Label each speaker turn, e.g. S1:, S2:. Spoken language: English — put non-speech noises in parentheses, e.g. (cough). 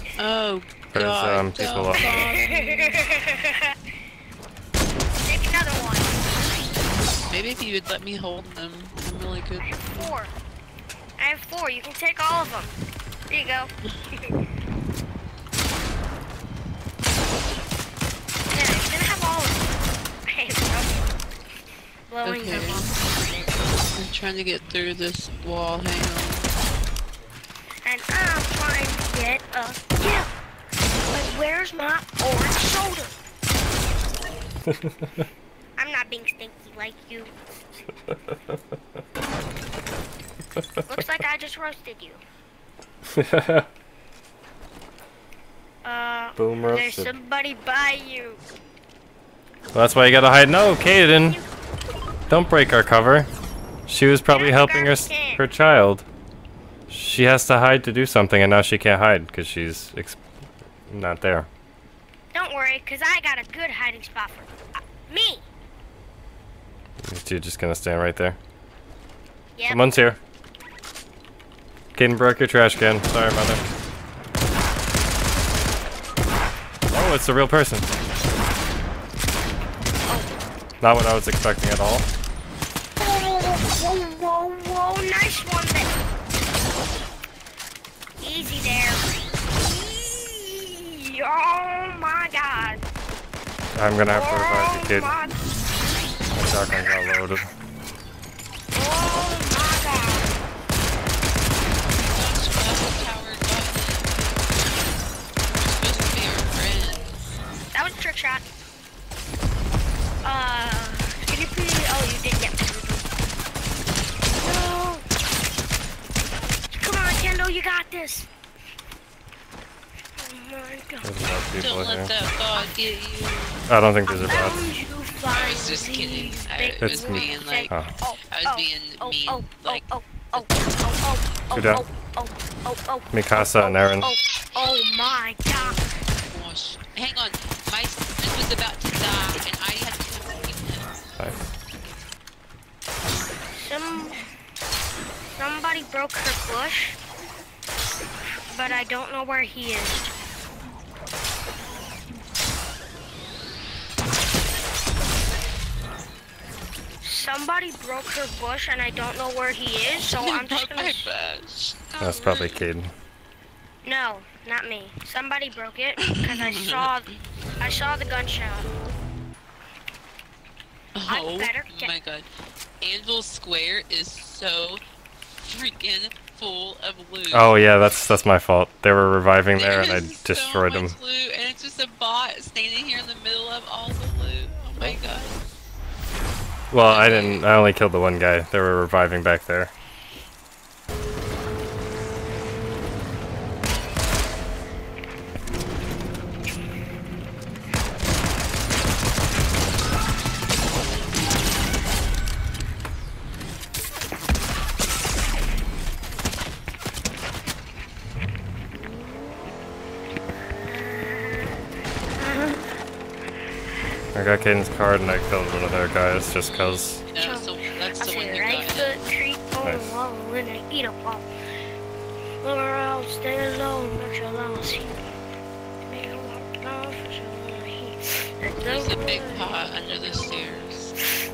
S1: Oh
S2: There's,
S1: god.
S2: um, people
S1: don't
S2: up.
S3: Take another one.
S1: Maybe if you would let me hold them, I'm really good.
S3: I have four. I have four. You can take all of them. There you go. (laughs) yeah, you can have all of them. I have no blowing them
S1: Okay.
S3: up.
S1: I'm trying to get through this wall. Hang on.
S3: And I'm trying to get a kill. But where's my orange shoulder? (laughs) I'm not being stinky like you. (laughs) Looks like I just roasted you. (laughs) Uh,
S2: Boom
S3: there's somebody by you.
S2: Well, that's why you gotta hide. No, Caden! Don't break our cover. She was probably helping her, her child. She has to hide to do something, and now she can't hide because she's ex- not there.
S3: Don't worry, cause I got a good hiding spot for uh, me.
S2: You're just gonna stand right there.
S3: Yep.
S2: Someone's here. Caden broke your trash can. Sorry, mother. Oh, it's a real person. Not what I was expecting at all.
S3: Nice one there. Easy there. Eee, Oh my god.
S2: I'm gonna have to oh revive the kid.
S3: Oh my,
S2: My shotgun got loaded.
S3: oh my god.
S1: Tower got You're supposed to be our friends.
S3: That was a trick shot. Uh, can you please? Oh, you did get me. No. Come on, Kendall, you got this. Oh my god.
S2: There's a people
S1: Don't
S2: here.
S1: let that bot get you.
S2: I don't think there's a bot.
S1: I was just kidding. I
S2: It's
S1: was
S2: me.
S1: being like,
S2: Oh.
S3: Oh,
S1: I was
S3: oh,
S1: being
S3: oh,
S1: mean,
S3: oh, oh
S1: like-
S3: oh, oh, oh, oh, oh,
S2: Go
S3: oh, oh, oh, oh, oh.
S2: Mikasa
S3: oh,
S2: and Eren.
S3: Oh, oh my god.
S1: Gosh. Hang on. My friend was about to die, and I had to save him.
S2: Nice.
S3: Some somebody broke her bush, but I don't know where he is. Somebody broke her bush and I don't know where he is, so I'm just
S1: broke
S3: gonna.
S2: That's probably Caden.
S3: No, not me. Somebody broke it because I saw, (laughs) I saw the gunshot.
S1: Oh
S3: better get-
S1: my god. Anvil Square is so freaking full of loot.
S2: Oh yeah, that's that's my fault. They were reviving there and I destroyed
S1: so
S2: them.
S1: Loot, and it's just a bot standing here in the middle of all the loot. Oh my god.
S2: Well, I didn't. I only killed the one guy. They were reviving back there. I card and I killed one of their guys just cause.
S1: No, so that's the one
S3: say
S1: got.
S3: foot creep
S2: Nice.
S3: wall and I eat a ball. Look around, stay alone, not your lungs heat. Make a walk down for sure heat. And
S1: There's a big pot under the stairs.